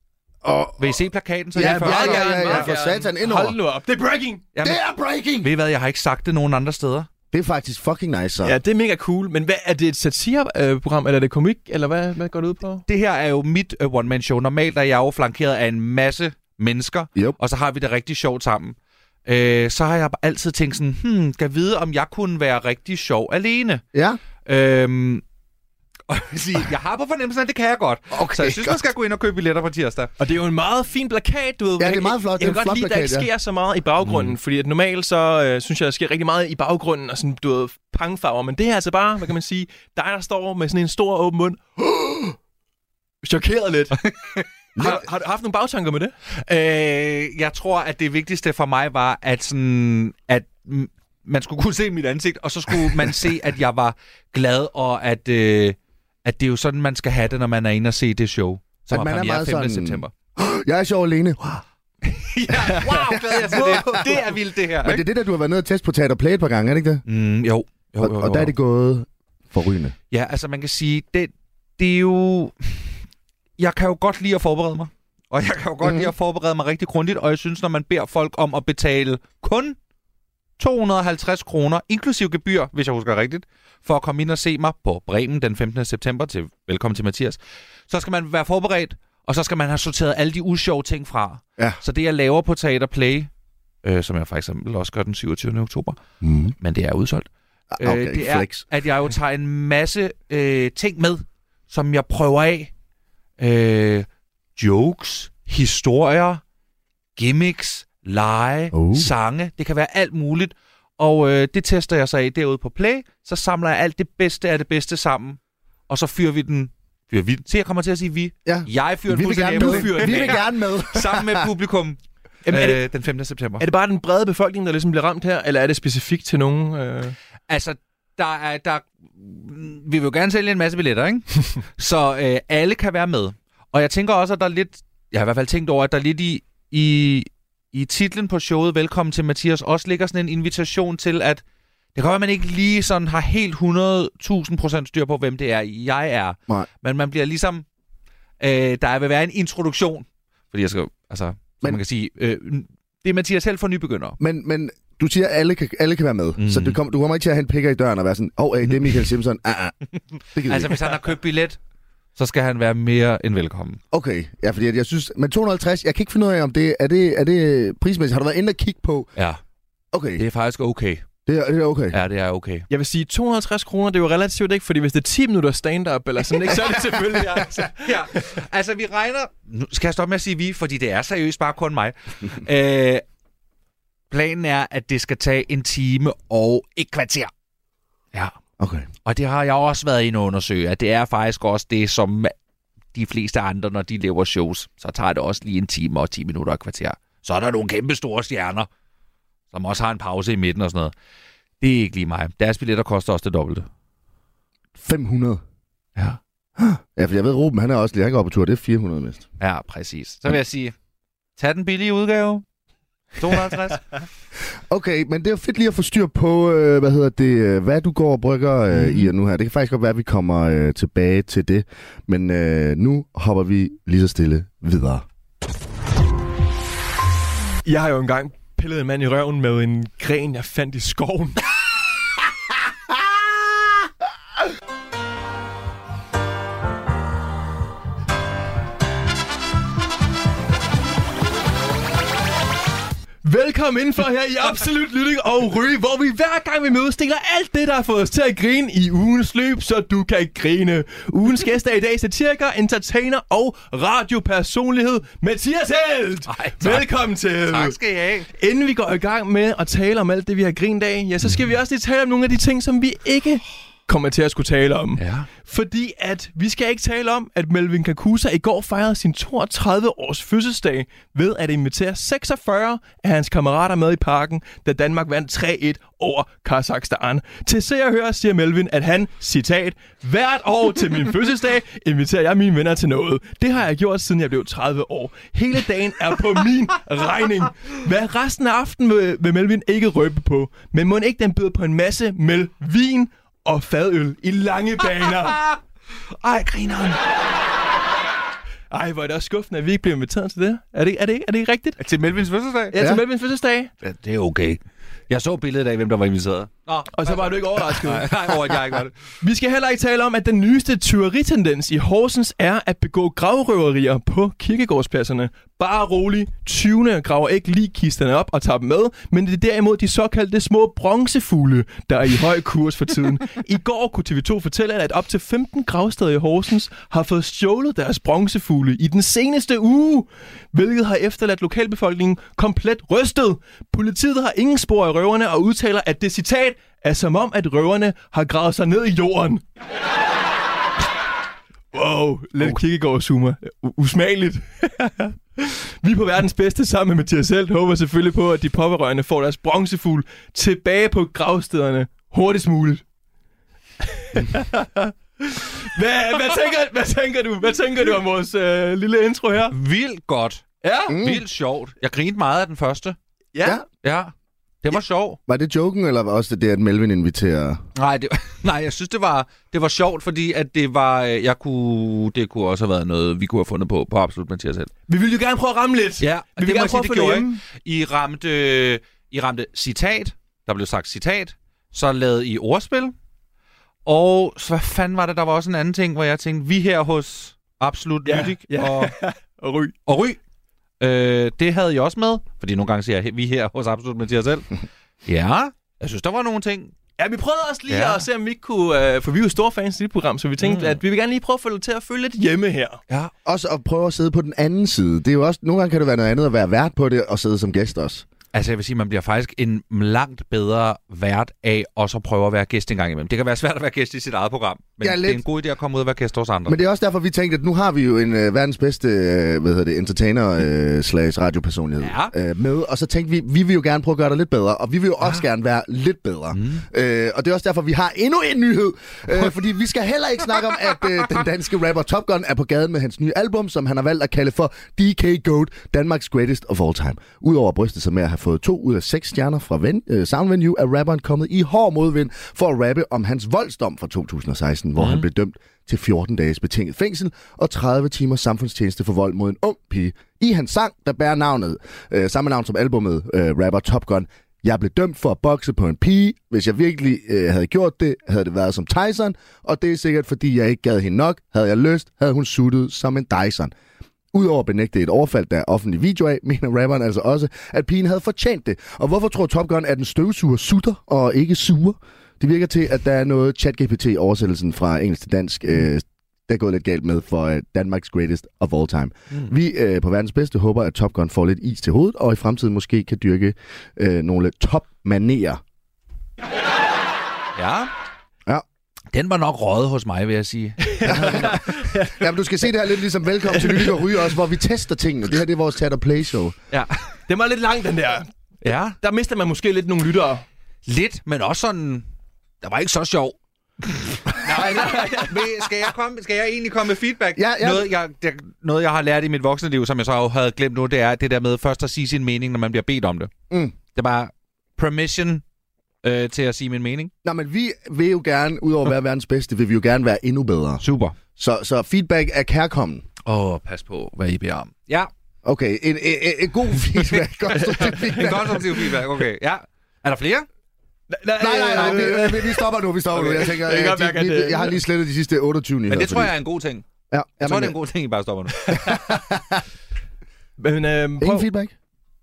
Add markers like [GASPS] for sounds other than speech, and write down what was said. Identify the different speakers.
Speaker 1: Og,
Speaker 2: Vil I se plakaten? Så
Speaker 1: ja,
Speaker 2: jeg
Speaker 1: ja,
Speaker 2: får-
Speaker 1: ja, ja, ja, ja,
Speaker 3: meget
Speaker 1: for
Speaker 3: gerne.
Speaker 1: satan
Speaker 3: Hold
Speaker 1: indover.
Speaker 3: nu op. Det er breaking!
Speaker 2: Jamen,
Speaker 1: Det er breaking!
Speaker 2: Ved I hvad, jeg har ikke sagt det nogen andre steder.
Speaker 1: Det er faktisk fucking nice, så.
Speaker 3: Ja, det er mega cool. Men hvad, er det et satireprogram, eller er det komik, eller hvad, hvad går det ud på?
Speaker 2: Det her er jo mit uh, one-man-show. Normalt er jeg jo flankeret af en masse mennesker,
Speaker 1: Yep.
Speaker 2: og så har vi det rigtig sjovt sammen. Øh, så har jeg bare altid tænkt sådan, hmm, kan vide, om jeg kunne være rigtig sjov alene.
Speaker 1: Ja,
Speaker 2: Øhm, [LAUGHS] og jeg vil sige, jeg har på fornemmelsen, at det kan jeg godt.
Speaker 1: Okay,
Speaker 2: så jeg synes, man skal gå ind og købe billetter på tirsdag.
Speaker 3: Og det er jo en meget fin plakat, du ved.
Speaker 1: Ja, det er meget
Speaker 3: Jeg,
Speaker 1: flot. Det er
Speaker 3: jeg
Speaker 1: en
Speaker 3: kan
Speaker 1: flot
Speaker 3: godt lide, at der ikke
Speaker 1: plakat,
Speaker 3: sker så meget i baggrunden, mm. fordi at normalt så øh, synes jeg, der sker rigtig meget i baggrunden, og sådan, du ved, pangfarver. Men det er altså bare, hvad kan man sige, dig, der står med sådan en stor åben mund. [GASPS] Chokeret [LAUGHS] lidt. har, har du haft nogle bagtanker med det?
Speaker 2: Øh, jeg tror, at det vigtigste for mig var, at, sådan, at mm, man skulle kunne se mit ansigt, og så skulle man se, at jeg var glad, og at, øh, at det er jo sådan, man skal have det, når man er inde og se det show. Som
Speaker 1: At
Speaker 2: har
Speaker 1: man er
Speaker 2: premiere
Speaker 1: meget
Speaker 2: 5.
Speaker 1: sådan- [LAUGHS]
Speaker 2: september.
Speaker 1: jeg er sjov alene.
Speaker 2: ja, wow, glad jeg til det. Det er vildt, det her.
Speaker 1: Men det er det, der du har været nede og teste på Teater Play et par gange, er det ikke det?
Speaker 2: Mm, jo. Jo,
Speaker 1: Og,
Speaker 2: jo, jo.
Speaker 1: og der er det gået forrygende.
Speaker 2: Ja, altså man kan sige, det, det er jo... Jeg kan jo godt lide at forberede mig. Og jeg kan jo godt
Speaker 1: Mhm.
Speaker 2: mm. lide at forberede mig rigtig grundigt, og jeg synes, når man beder folk om at betale kun 250 kroner, inklusiv gebyr, hvis jeg husker rigtigt, for at komme ind og se mig på Bremen den 15. september til Velkommen til Mathias, så skal man være forberedt, og så skal man have sorteret alle de usjove ting fra.
Speaker 1: Ja.
Speaker 2: Så det, jeg laver på Teater Play, øh, som jeg for eksempel også gør den 27. oktober,
Speaker 1: Mm. Ah,
Speaker 2: men det er udsolgt, Øh,
Speaker 1: Okay,
Speaker 2: det er,
Speaker 1: flex.
Speaker 2: at jeg jo tager en masse øh, ting med, som jeg prøver af. Øh, jokes, historier, gimmicks, lege,
Speaker 1: Uh.
Speaker 2: uh. sange. Det kan være alt muligt. Og øh, det tester jeg så af derude på Play. Så samler jeg alt det bedste af det bedste sammen. Og så fyrer vi den. Fyrer vi den. Se, jeg kommer til at sige vi.
Speaker 1: Ja.
Speaker 2: Jeg fyrer
Speaker 1: Vi
Speaker 2: den
Speaker 1: vil gerne
Speaker 2: fuldstændig
Speaker 1: med.
Speaker 2: af, du fyrer den
Speaker 1: Vi vil
Speaker 2: af.
Speaker 1: gerne med.
Speaker 2: Sammen med publikum.
Speaker 3: Jamen, er
Speaker 2: øh, den 5. september.
Speaker 3: Er det bare den brede befolkning, der ligesom bliver ramt her, eller er det specifikt til nogen? Øh...
Speaker 2: Altså, der er, der, vi vil jo gerne sælge en masse
Speaker 1: [LAUGHS]
Speaker 2: billetter, ikke? så øh, alle kan være med. Og jeg tænker også, at der er lidt... Jeg har i hvert fald tænkt over, at der lidt i, i, i titlen på showet, Velkommen til Mathias, også ligger sådan en invitation til, at det kan godt være, at man ikke lige sådan har helt 100.000 procent styr på, hvem det er, jeg er.
Speaker 1: Nej.
Speaker 2: Men man bliver ligesom... Øh, der vil være en introduktion. Fordi jeg skal... Altså, Men...
Speaker 1: Men-
Speaker 2: man kan sige... Øh, det er Mathias selv for nybegyndere.
Speaker 1: Men, men du siger, at alle kan, alle kan være med. Mm.
Speaker 2: Mm.
Speaker 1: Så du, kom, du kommer ikke til at hente pikker i døren og være sådan, åh, oh, hey, det er Michael Simpson. Ah, ah. Det gider
Speaker 2: Altså,
Speaker 1: altså,
Speaker 2: hvis han har købt billet, så skal han være mere end velkommen.
Speaker 1: Okay, ja, fordi at jeg synes, men 250, jeg kan ikke finde ud af, om det er det, er det prismæssigt. Har du været inde og kigge på?
Speaker 2: Ja,
Speaker 1: Okay,
Speaker 2: det er faktisk okay.
Speaker 1: det er, det er okay. Ja.
Speaker 2: Ja, det er [LAUGHS] okay.
Speaker 3: Jeg vil sige, 250 kroner, det er jo relativt ikke, fordi hvis det er 10 minutter stand-up eller sådan, ikke, så er det selvfølgelig... Altså.
Speaker 2: Ja, altså vi regner... Nu skal jeg stoppe med at sige vi, fordi det er seriøst bare kun [LAUGHS] mig. øh, planen er, at det skal tage en time og et kvarter. Ja,
Speaker 1: Okay.
Speaker 2: og det har jeg også været inde og undersøge, at det er faktisk også det, som de fleste andre, når de laver shows, så tager det også lige en time og 10 minutter og et kvarter. Så er der nogle kæmpe store stjerner, som også har en pause i midten og sådan noget. Det er ikke lige mig. Deres billetter koster også det dobbelte.
Speaker 1: 500.
Speaker 2: Ja.
Speaker 1: Ja, for jeg ved, Ruben, han er også lige, han går på tur, det er 400 mest.
Speaker 2: Ja, præcis. Så vil jeg sige, tag den billige udgave. [LAUGHS] 250.
Speaker 1: Okay, men det er jo fedt lige at få styr på, øh, hvad hedder det, øh, hvad du går og brygger øh, i nu her. Det kan faktisk godt være, at vi kommer øh, tilbage til det, men øh, nu hopper vi lige så stille videre.
Speaker 3: Jeg har jo engang pillet en mand i røven med en gren, jeg fandt i skoven. Velkommen indenfor her i Absolut Lytting og Ryge, hvor vi hver gang vi mødes deler alt det, der har fået os til at grine i ugens løb, så du kan grine. Ugens gæster i dag satiriker, entertainer og radiopersonlighed Mathias Helt.
Speaker 2: Ej, tak.
Speaker 3: Velkommen til.
Speaker 2: tak skal I have.
Speaker 3: Inden vi går i gang med at tale om alt det, vi har grint af, ja, så skal vi også lige tale om nogle af de ting, som vi ikke kommer til at skulle tale om.
Speaker 2: Ja.
Speaker 3: Fordi at vi skal ikke tale om, at Melvin Kakusa i går fejrede sin 32-års fødselsdag ved at invitere 46 af hans kammerater med i parken, da Danmark vandt 3-1 over Kazakhstan. Til se og høre siger Melvin, at han, citat, hvert år til min fødselsdag inviterer jeg mine venner til noget. Det har jeg gjort, siden jeg blev 30 år. Hele dagen er på min regning. Hvad resten af aftenen vil, vil Melvin ikke røbe på, men må ikke den byder på en masse Melvin og fadøl i lange baner.
Speaker 2: Ej, grineren.
Speaker 3: Ej, hvor er det også skuffende, at vi ikke bliver inviteret til det. Er det, er det, ikke- er det ikke rigtigt? Altså,
Speaker 2: Til Melvins fødselsdag?
Speaker 3: Ja,
Speaker 1: Ja.
Speaker 3: til Melvins fødselsdag.
Speaker 2: Ja, det er okay. Jeg så billedet af, hvem der var inviteret. Nå,
Speaker 3: Og så var du ikke overrasket.
Speaker 2: nej, over, at jeg ikke var det.
Speaker 3: Vi skal heller ikke tale om, at den nyeste tyveritendens i Horsens er at begå gravrøverier på kirkegårdspladserne. Bare rolig, tyvene graver ikke ligkisterne op og tager dem med, men det er derimod de såkaldte små bronzefugle, der er i høj kurs for tiden. I går kunne TV2 fortælle, at op til 15 gravsteder i Horsens har fået stjålet deres bronzefugle i den seneste uge, hvilket har efterladt lokalbefolkningen komplet rystet. Politiet har ingen spor af røverne og udtaler, at det citat er som om, at røverne har gravet sig ned i jorden. Wow, lidt okay. kirkegårdsumer. U- usmageligt. [LAUGHS] Vi er på verdens bedste sammen med Mathias selv håber selvfølgelig på, at de pårørende får deres bronzefugl tilbage på gravstederne hurtigst muligt. [LAUGHS] hvad, hvad, tænker, hvad, tænker du, hvad tænker du om vores øh, lille intro her?
Speaker 2: Vildt godt.
Speaker 3: Ja,
Speaker 2: Mm. Vildt sjovt. Jeg grinede meget af den første.
Speaker 3: ja.
Speaker 1: Ja.
Speaker 2: Ja, det var sjovt.
Speaker 1: Var det joken, eller var også det, det, at Melvin inviterer?
Speaker 2: Nej, det, [LAUGHS] nej, jeg synes, det var, det var sjovt, fordi at det var, øh, jeg kunne, det kunne også have været noget, vi kunne have fundet på, på Absolut Mathias selv.
Speaker 3: Vi vil jo gerne prøve at ramme lidt.
Speaker 2: Ja,
Speaker 3: vi vil
Speaker 2: det
Speaker 3: gerne
Speaker 2: må jeg
Speaker 3: prøve at
Speaker 2: sige, det
Speaker 3: få det
Speaker 2: gjorde
Speaker 3: hjemme.
Speaker 2: I ramte, øh, I ramte citat. Der blev sagt citat. Så lavede I ordspil. Og så hvad fanden var det? Der var også en anden ting, hvor jeg tænkte, vi her hos Absolut
Speaker 3: Ja,
Speaker 2: ja, Lydik
Speaker 3: ja.
Speaker 2: ja. og,
Speaker 3: Og ry.
Speaker 2: og Ry, øh, det
Speaker 1: [LAUGHS]
Speaker 2: havde I også med. Fordi nogle gange siger jeg, vi her hos Absolut Mathias selv. ja, jeg synes, der var nogle ting,
Speaker 3: Ja, vi prøvede også lige
Speaker 2: Ja.
Speaker 3: ja. at se, om vi ikke kunne... Øh, for vi er jo store fans i dit program, så vi tænkte,
Speaker 2: Mm.
Speaker 3: mm. at vi vil gerne lige prøve at få det til at føle lidt hjemme her.
Speaker 2: Ja.
Speaker 1: Også at prøve at sidde på den anden side. Det er jo også, nogle gange kan det være noget andet at være vært på det og sidde som gæst også.
Speaker 2: Altså jeg vil sige, man bliver faktisk en langt bedre vært af også at prøve at være gæst en gang imellem. Det kan være svært at være gæst i sit eget program, men
Speaker 1: Ja,
Speaker 2: ja, det er
Speaker 1: lidt.
Speaker 2: en god idé at komme ud og være gæst hos andre.
Speaker 1: Men det er også derfor, vi tænkte, at nu har vi jo en øh, verdens bedste øh, hvad hedder det, entertainer øh, slash radiopersonlighed
Speaker 2: Ja.
Speaker 1: øh, med. Og så tænkte vi, vi vil jo gerne prøve at gøre dig lidt bedre, og vi vil jo også gerne være lidt bedre. Mm. Øh, og det er også derfor, vi har endnu en nyhed. Øh, [LAUGHS] fordi vi skal heller ikke snakke om, at øh, den danske rapper Top Gun er på gaden med hans nye album, som han har valgt at kalde for DK Goat, Danmarks Greatest of All Time. Udover at bryste sig med at have fået to ud af seks stjerner fra ven, øh, Sound Venue, er rapperen kommet i hård modvind for at rappe om hans voldsdom fra 2016, hvor mm. han blev dømt til 14 dages betinget fængsel og 30 timers samfundstjeneste for vold mod en ung pige. I hans sang, der bærer navnet, øh, samme navn som albumet, øh, rapper Top Gun, jeg blev dømt for at bokse på en pige. Hvis jeg virkelig øh, havde gjort det, havde det været som Tyson, og det er sikkert, fordi jeg ikke gad hende nok. Havde jeg lyst, havde hun suttet som en Dyson. Udover at benægte et overfald, der er offentlig video af, mener rapperen altså også, at pigen havde fortjent det. Og hvorfor tror Top Gun, at en støvsuger sutter og ikke suger? Det virker til, at der er noget chat-GPT-oversættelsen fra engelsk til dansk, øh, der er gået lidt galt med for øh, Danmarks greatest of all time. Mm. Vi øh, på verdens bedste håber, at Top Gun får lidt is til hovedet, og i fremtiden måske kan dyrke øh, nogle topmanerer.
Speaker 2: Ja.
Speaker 1: Ja.
Speaker 2: Den var nok røget hos mig, vil jeg sige.
Speaker 1: Ja, men du skal se det her lidt ligesom velkommen til Lydik og Ryge også, hvor vi tester tingene. Det her det er vores Tat og Play Show.
Speaker 2: Ja.
Speaker 3: Den var lidt lang, den der.
Speaker 2: ja.
Speaker 3: Der mister man måske lidt nogle lyttere.
Speaker 2: Lidt, men også sådan... Der var ikke så sjov. [LAUGHS] nej, nej. Men skal, jeg komme, skal jeg egentlig komme med feedback?
Speaker 1: Ja, ja.
Speaker 2: Noget, jeg, der, noget, jeg har lært i mit voksne liv, som jeg så jo havde glemt nu, det er det der med først at sige sin mening, når man bliver bedt om det.
Speaker 1: Mm.
Speaker 2: Det var permission øh, til at sige min mening.
Speaker 1: Nå, men vi vil jo gerne, udover at være verdens bedste, vil vi jo gerne være endnu bedre.
Speaker 2: Super.
Speaker 1: Så, så feedback er kærkommen.
Speaker 2: Åh, oh, pas på, hvad I beder om. Ja,
Speaker 1: Okay, en, en, en, en
Speaker 2: [LAUGHS]
Speaker 1: god feedback. konstruktiv
Speaker 2: en
Speaker 1: feedback.
Speaker 2: konstruktiv feedback, okay. Ja. Er der flere?
Speaker 3: Nej,
Speaker 1: Nej, nej, nej, vi, vi- vi stopper nu, vi stopper okay. nu. Jeg tænker,
Speaker 3: Jeg kan
Speaker 1: jeg,
Speaker 3: godt mærke,
Speaker 1: de,
Speaker 3: at
Speaker 1: vi,
Speaker 3: det-
Speaker 1: jeg har lige slettet de sidste 28 nyheder.
Speaker 2: Men det tror
Speaker 1: fordi-
Speaker 2: jeg er en god ting. Jeg
Speaker 1: Ja,
Speaker 2: tror,
Speaker 1: jamen,
Speaker 2: det er en god ting, I
Speaker 1: [LAUGHS]
Speaker 2: bare stopper nu.
Speaker 3: Men øh, prøv.
Speaker 1: Ingen feedback?